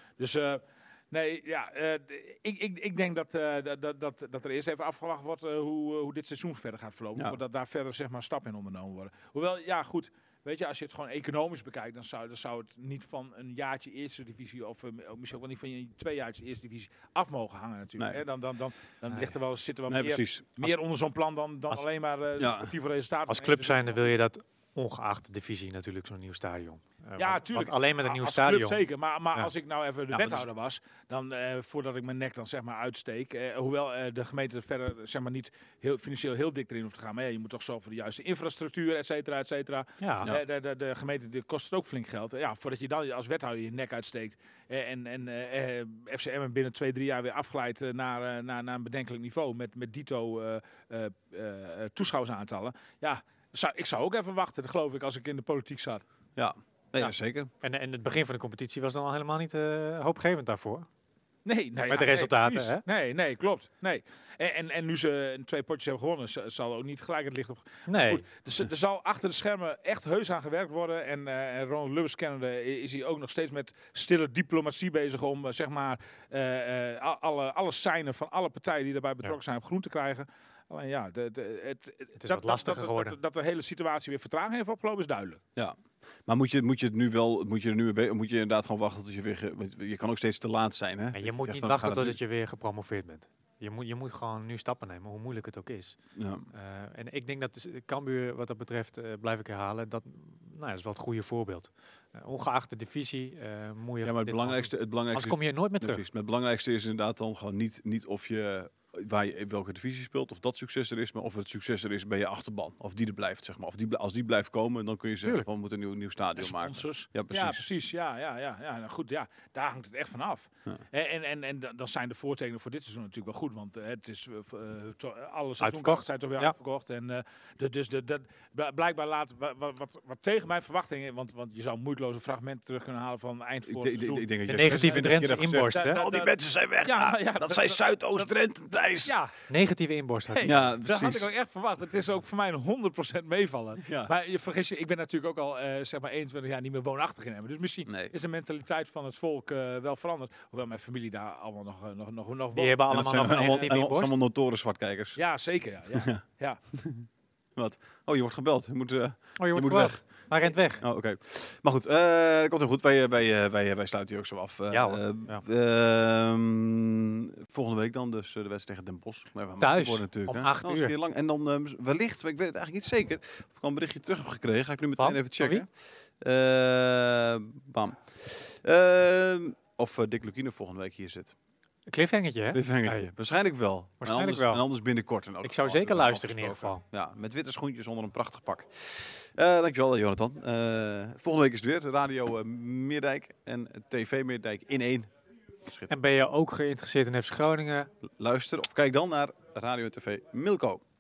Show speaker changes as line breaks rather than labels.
Dus eh, nee, ja, eh, d- ik, ik, ik denk dat, eh, dat- dat, dat, dat er eerst even afgewacht wordt eh, hoe, eh, hoe dit seizoen verder gaat verlopen.
Ja.
Voordat daar verder zeg maar, stappen in ondernomen worden. Hoewel, ja goed, weet je, als je het gewoon economisch bekijkt, dan zou, dan zou het niet van een jaartje eerste divisie of eh, misschien ook wel niet van een twee jaartjes eerste divisie af mogen hangen natuurlijk.
Nee.
hè. Dan, dan, dan, dan
Nee.
ligt er wel, zitten wel
nee,
meer
precies. Als-
meer onder zo'n plan dan, dan
als-
alleen maar eh
Ja.
sportieve resultaten.
Als club zijnde wil je dat ongeacht de divisie natuurlijk zo'n nieuw stadion. Eh, want- want
tuurlijk.
alleen met een nieuw
als
stadion.
Club zeker, maar, maar
Ja.
als ik nou even de
Ja, maar dat is-
wethouder was, dan eh, voordat ik mijn nek dan zeg maar uitsteek, eh, hoewel eh, de gemeente er verder zeg maar niet heel, financieel heel dik erin hoeft te gaan, maar ja, je moet toch zo voor de juiste infrastructuur, et cetera, et cetera.
Ja.
Eh, de, de, de gemeente die kost het ook flink geld. Eh, Ja, voordat je dan als wethouder je nek uitsteekt eh, en, en eh, eh, FCM binnen twee, drie jaar weer afglijdt eh, naar, eh, naar, naar een bedenkelijk niveau met, met dito eh, eh, eh, eh, toeschouwersaantallen. Ja, zou, ik zou ook even wachten, dat geloof ik, als ik in de politiek zat.
Ja. Nee,
Ja.
ja, zeker.
En, en het begin van de competitie was dan al helemaal niet eh, hoopgevend daarvoor.
Nee, nou ja,
Met de
nee,
resultaten,
precies.
hè?
Nee, nee, klopt. Nee. En, en, en nu ze twee potjes hebben gewonnen, z- zal ook niet gelijk het licht op
Nee.
Goed, dus er zal achter de schermen echt heus aan gewerkt worden. En, eh, en Ronald Lubbers kennende i- is hij ook nog steeds met stille diplomatie bezig om eh, zeg maar eh, eh, a- alle, alle seinen van alle partijen die daarbij betrokken zijn op groen te krijgen. Alleen ja, de, de, het, het
wat lastiger geworden.
Dat, dat de hele situatie weer vertraging heeft opgelopen is duidelijk.
Maar moet je, moet je het nu wel, moet je er nu bij, moet je inderdaad gewoon wachten tot je weer, ge- want je kan ook steeds te laat zijn, hè?
En je moet
zegt
niet
van,
wachten
gaat het
totdat je weer gepromoveerd bent. Je moet, je moet gewoon nu stappen nemen, hoe moeilijk het ook is.
nu- Ja.
Eh, en ik denk dat is- Cambuur, wat dat betreft, eh, blijf ik herhalen, dat, nou, ja, dat is wel het goede voorbeeld. Eh, ongeacht de divisie eh moet je...
Ja, maar het
dit
belangrijkste, het belangrijkste
gewoon- Anders kom je er nooit meer
Ja,
terug.
precies. Maar het belangrijkste is inderdaad dan gewoon niet, niet of je waar je welke divisie speelt, of dat succes er is, maar of het succes er is bij je achterban. Of die er blijft, zeg maar. Of die, bl- als die blijft komen, dan kun je zeggen
Tuurlijk.
van we moeten een nieuw, nieuw stadion maken.
Sponsors.
Ja, precies.
Ja, precies. Ja, ja, ja, ja. Nou goed, ja, daar hangt het echt van af.
Ja.
En, en, en, en da- dan zijn de voortekenen voor dit seizoen natuurlijk wel goed. Want eh, het is eh, v- eh, to- eh, alle seizoenen
Uitverkocht.
zijn toch weer
Ja.
uitverkocht. En, eh, de- dus de, dat bl- blijkbaar laat wa- wa- wat, wat tegen mijn verwachtingen... Want, want je zou moeidloos een fragment terug kunnen halen van eind
Ik,
voor
denk- ik, denk-
seizoen.
ik denk dat
De
je
negatieve
26 keer
Drentse
hebt gezegd,
inborst,
Da-
hè?
da-
Al die
da-
mensen zijn weg.
Ja,
Ah,
ja,
dat,
dat-
zijn
dat-
Zuidoost-Drenthe, Thijs.
Ja,
Negatieve inborst had je.
Hey,
Ja,
dat had ik
precies.
ook echt verwacht. Het is ook voor mij een 100% meevallen.
Ja.
Maar je vergis je, ik ben natuurlijk ook al eh, zeg maar 21 jaar niet meer woonachtig in Emmen. Dus misschien
Nee.
is de mentaliteit van het volk eh, wel veranderd. Hoewel mijn familie daar allemaal nog, eh, nog, nog, nog
Die
woont.
hebben
En dat zijn
allemaal nog een
allemaal,
negatieve
allemaal,
inborst.
allemaal notoren zwartkijkers.
Ja, zeker. Ja, ja. ja.
Oh, je wordt gebeld. Je moet, eh,
Oh, je
je
wordt
moet
geweld.
weg.
Hij rent weg.
Oh, oké. Maar goed, eh, dat komt heel goed. Wij, eh, wij, eh, wij, eh, wij sluiten hier ook zo af. Eh,
Ja, hoor.
eh,
Ja.
ehm, volgende week dan dus eh, de wedstrijd tegen Den Bosch. Maar we gaan
Thuis,
wakker worden
om
hè.
acht
Dan is het
uur.
weer lang. En dan eh, wellicht, maar ik weet het eigenlijk niet zeker, of ik al een berichtje terug heb gekregen. Ga ik nu meteen
Van?
even
Van
checken. Eh, bam. Ehm, of eh, Dick Lukine volgende week hier zit.
Een cliffhangertje, hè?
Cliffhangertje.
Nee.
Waarschijnlijk wel. En
Waarschijnlijk
anders,
wel.
En anders binnenkort. in elk
Ik zou
geval.
zeker
Dat is
luisteren in ieder
afgesproken. Ja, met witte schoentjes onder een prachtig pak. Eh dankjewel, Jonathan. Eh, volgende week is het weer Radio eh, Meerdijk en TV Meerdijk in één.
En ben je ook geïnteresseerd in FC Groningen?
Luister of kijk dan naar Radio en TV Milko.